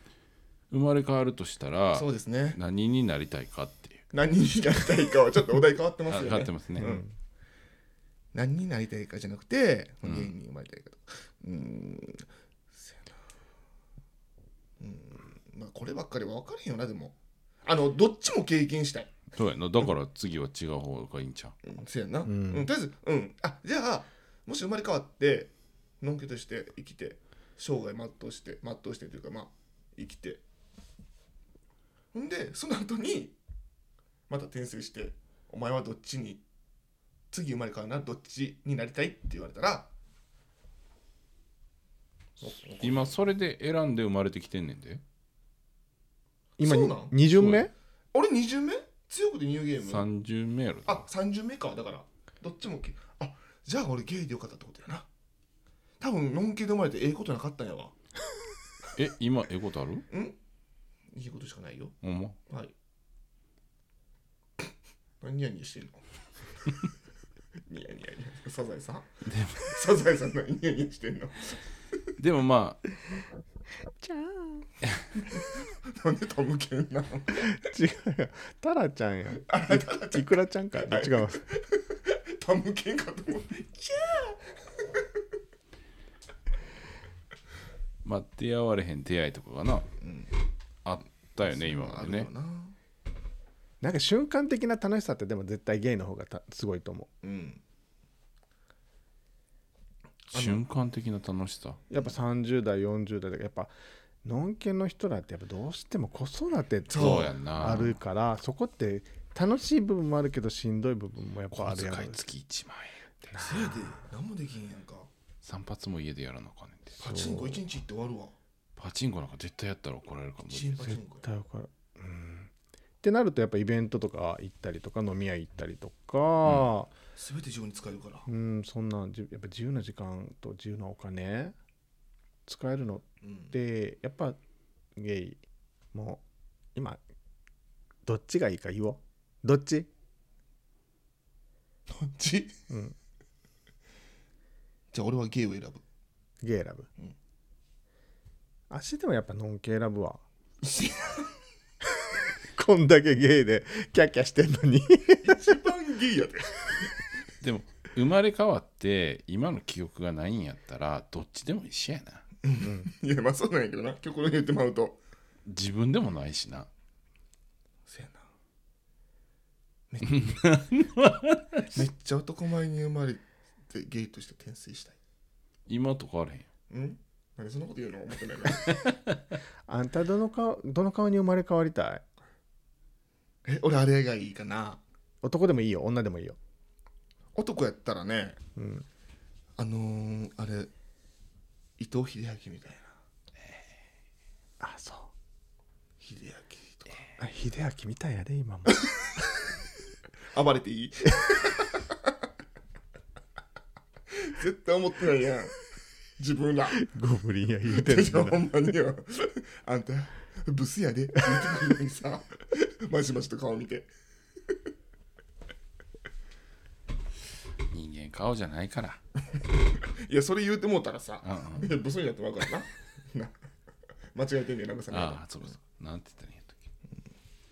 生まれ変わるとしたらそうですね何になりたいかっていう何になりたいかはちょっとお題変わってまあすよね変わってますね、うん何になりたいかじゃなくて、芸人に生まれたいかとかうーんせやなうーんまあこればっかりは分からへんよなでもあのどっちも経験したいそうやなだから次は違う方がいいんちゃううんせやな、うんんとりあえずうんあじゃあもし生まれ変わってのんけとして生きて生涯全うして全うしてというかまあ生きてほんでその後にまた転生して「お前はどっちに次生まれ変わるならどっちになりたい?」って言われたら今それで選んで生まれてきてんねんで今そうなん2巡目俺2巡目強くてニューゲーム30メールあ三30目かだからどっちもけあじゃあ俺ゲイでよかったってことやな多分のんけで生まれてええことなかったんやわえ今ええことあるうんいいことしかないよ。ほんまはい。 何やにしてんの ニヤニヤニヤ。サザエさんサザエさん何ニヤニヤしてんの でもまあなんでトムケンなの 違うよタラちゃんやいいくらちゃんかはい違うトムケンかと思って。まあ出会われへん出会いとかがな、あったよね今まあでるねよな。なんか瞬間的な楽しさってでも絶対ゲイの方がたすごいと思うん。瞬間的な楽しさやっぱ30代40代とかやっぱのんけの人らってやっぱどうしても子育てってそうそうやんなあるからそこって楽しい部分もあるけどしんどい部分もやっ小ぱある遣やんい月1万円せやで何もできへんやんか散髪も家でやらなあかんねんてパチンコ一日行って終わるわパチンコなんか絶対やったら怒られるかも一日パチンコやだからうんってなるとやっぱイベントとか行ったりとか飲み屋行ったりとか、全て自分に使えるからうんそんなんじゅやっぱ自由な時間と自由なお金使えるのっうんてやっぱゲイもう今どっちがいいか言おうどっちどっちうんじゃあ俺はゲイを選ぶゲイ選ぶ、うん足でもやっぱノンケ選ぶわこんだけゲイでキャッキャしてんのに一番ゲイやででも生まれ変わって今の記憶がないんやったらどっちでも一緒やないやまあそうなんやけどな極論言ってまうと自分でもないしなせやなめっ めっちゃ男前に生まれてゲイとして転生したい今と変わらへんようん何そんなこと言うの思ってないな あんたどの顔どの顔に生まれ変わりたい え俺あれがいいかな男でもいいよ女でもいいよ、男やったらねうん、あのー、あれ伊藤英明みたいなあそう秀明とかあ秀明みたいやで今も暴れていい 絶対思ってないやん自分ら ゴブリンや言うてでるしょほんまによあんたブスやでって言ってくるのにさマシマシと顔見て人間顔じゃないからいやそれ言うてもうたらさ、うんいやブスになってまうからなな間違えてんねんなんかさああそうかそうなんて言ったらいいんやったっけ